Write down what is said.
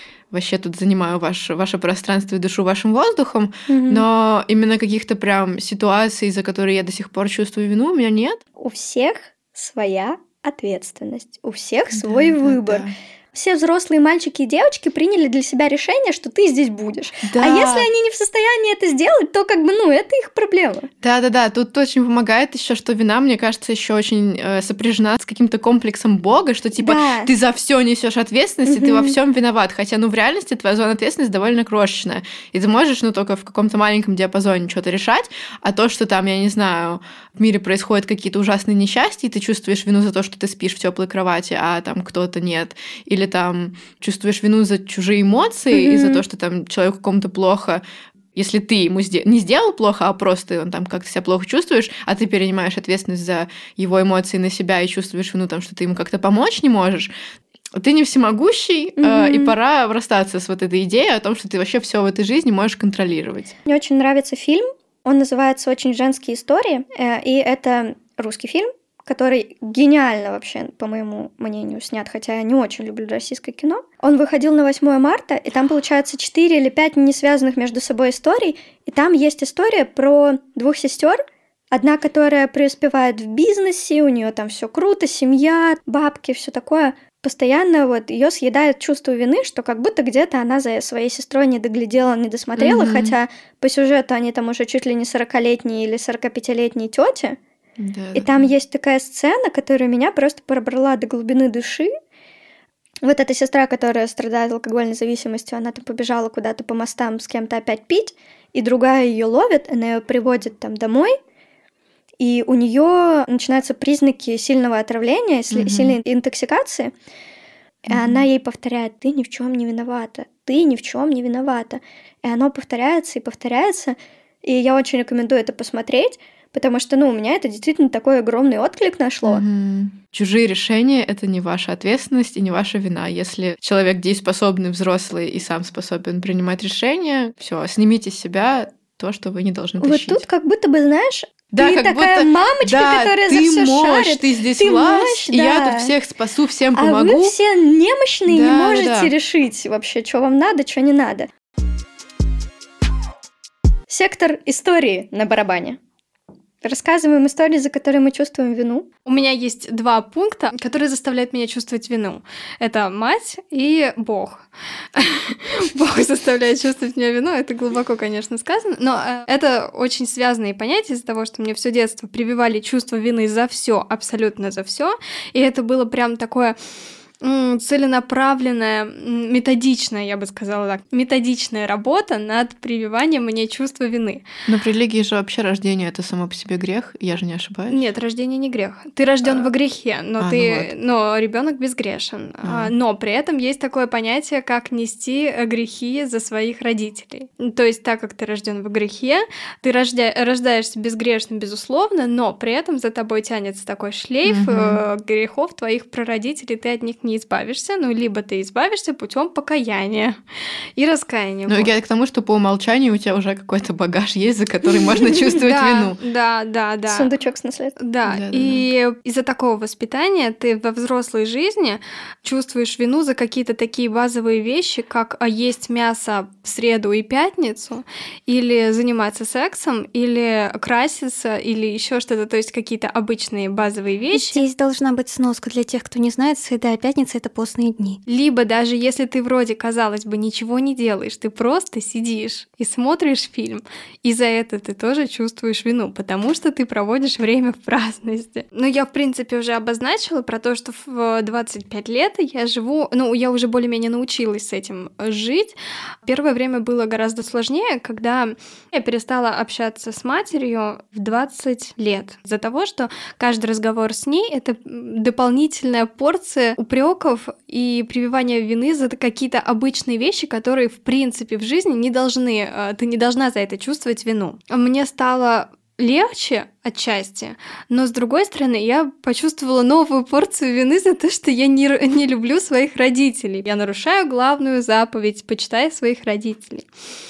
вообще тут занимаю ваше, ваше пространство и дышу вашим воздухом, Мгм. но именно каких-то прям ситуаций, за которые я до сих пор чувствую вину, у меня нет. У всех своя ответственность, у всех свой Да, да, выбор. да. Все взрослые мальчики и девочки приняли для себя решение, что ты здесь будешь. Да. А если они не в состоянии это сделать, то как бы, ну, это их проблема. Да, да, да. Тут очень помогает еще, что вина, мне кажется, еще очень э, сопряжена с каким-то комплексом Бога, что типа Да. ты за все несешь ответственность, и ты во всем виноват. Хотя, ну, в реальности твоя зона ответственности довольно крошечная. И ты можешь, ну, только в каком-то маленьком диапазоне что-то решать. А то, что там, я не знаю, в мире происходят какие-то ужасные несчастья, и ты чувствуешь вину за то, что ты спишь в теплой кровати, а там кто-то нет. Или там чувствуешь вину за чужие эмоции и за то, что там человеку кому-то плохо, если ты ему не сделал плохо, а просто он там как-то себя плохо чувствуешь, а ты перенимаешь ответственность за его эмоции на себя и чувствуешь вину, там, что ты ему как-то помочь не можешь, ты не всемогущий, э, и пора расстаться с вот этой идеей о том, что ты вообще все в этой жизни можешь контролировать. Мне очень нравится фильм. Он называется «Очень женские истории», э, и это русский фильм, который гениально вообще, по моему мнению, снят, хотя я не очень люблю российское кино. Он выходил на 8 марта, и там, получается, 4 или 5 не связанных между собой историй, и там есть история про двух сестер, Одна, которая преуспевает в бизнесе, у нее там все круто, семья, бабки, все такое. Постоянно вот ее съедает чувство вины, что как будто где-то она за своей сестрой не доглядела, не досмотрела, mm-hmm. хотя по сюжету они там уже чуть ли не 40-летние или 45-летние тети. Да, и да. там есть такая сцена, которая меня просто пробрала до глубины души. Вот эта сестра, которая страдает алкогольной зависимостью, она там побежала куда-то по мостам с кем-то опять пить, и другая ее ловит, она ее приводит там домой, и у нее начинаются признаки сильного отравления, mm-hmm. сильной интоксикации. И mm-hmm. она ей повторяет: ты ни в чем не виновата, ты ни в чем не виновата. И оно повторяется и повторяется. И я очень рекомендую это посмотреть, потому что, ну, у меня это действительно такой огромный отклик нашло. Mm-hmm. Чужие решения — это не ваша ответственность и не ваша вина. Если человек дееспособный, взрослый и сам способен принимать решения, все, снимите с себя то, что вы не должны тащить. Вот тут как будто бы, знаешь, да, ты как такая будто, мамочка, да, которая ты за все мощь, шарит. Ты здесь ты власть, и да. я тут всех спасу, всем помогу. А вы все немощные, да, не можете да. решить вообще, что вам надо, что не надо. Сектор истории на барабане. Рассказываем истории, за которые мы чувствуем вину. У меня есть два пункта, которые заставляют меня чувствовать вину. Это мать и Бог. Бог заставляет чувствовать меня вину. Это глубоко, конечно, сказано, но э, это очень связанные понятия из-за того, что мне все детство прививали чувство вины за все, абсолютно за все, и это было прям такое целенаправленная, методичная, я бы сказала так, методичная работа над прививанием мне чувства вины. Но в религии же вообще рождение это само по себе грех, я же не ошибаюсь. Нет, рождение не грех. Ты рожден а... во грехе, но а, ты, ну вот. но ребенок безгрешен. А. Но при этом есть такое понятие, как нести э, грехи за своих родителей. То есть, так как ты рожден в грехе, ты рождя... рождаешься безгрешным, безусловно, но при этом за тобой тянется такой шлейф угу. грехов твоих прародителей, ты от них не не избавишься, ну, либо ты избавишься путем покаяния и раскаяния. Ну, я к тому, что по умолчанию у тебя уже какой-то багаж есть, за который можно чувствовать вину. Да, да, да. Сундучок с наследством. Да, и из-за такого воспитания ты во взрослой жизни чувствуешь вину за какие-то такие базовые вещи, как а, есть мясо в среду и пятницу, или заниматься сексом, или краситься, или еще что-то, то есть какие-то обычные базовые вещи. Здесь должна быть сноска для тех, кто не знает, среда и пятница пятница — это постные дни. Либо даже если ты вроде, казалось бы, ничего не делаешь, ты просто сидишь и смотришь фильм, и за это ты тоже чувствуешь вину, потому что ты проводишь время в праздности. Но я, в принципе, уже обозначила про то, что в 25 лет я живу, ну, я уже более-менее научилась с этим жить. Первое время было гораздо сложнее, когда я перестала общаться с матерью в 20 лет. Из-за того, что каждый разговор с ней — это дополнительная порция упреков упреков и прививания вины за какие-то обычные вещи, которые, в принципе, в жизни не должны, э, ты не должна за это чувствовать вину. Мне стало легче отчасти, но с другой стороны я почувствовала новую порцию вины за то, что я не, не люблю своих родителей. Я нарушаю главную заповедь, почитай своих родителей.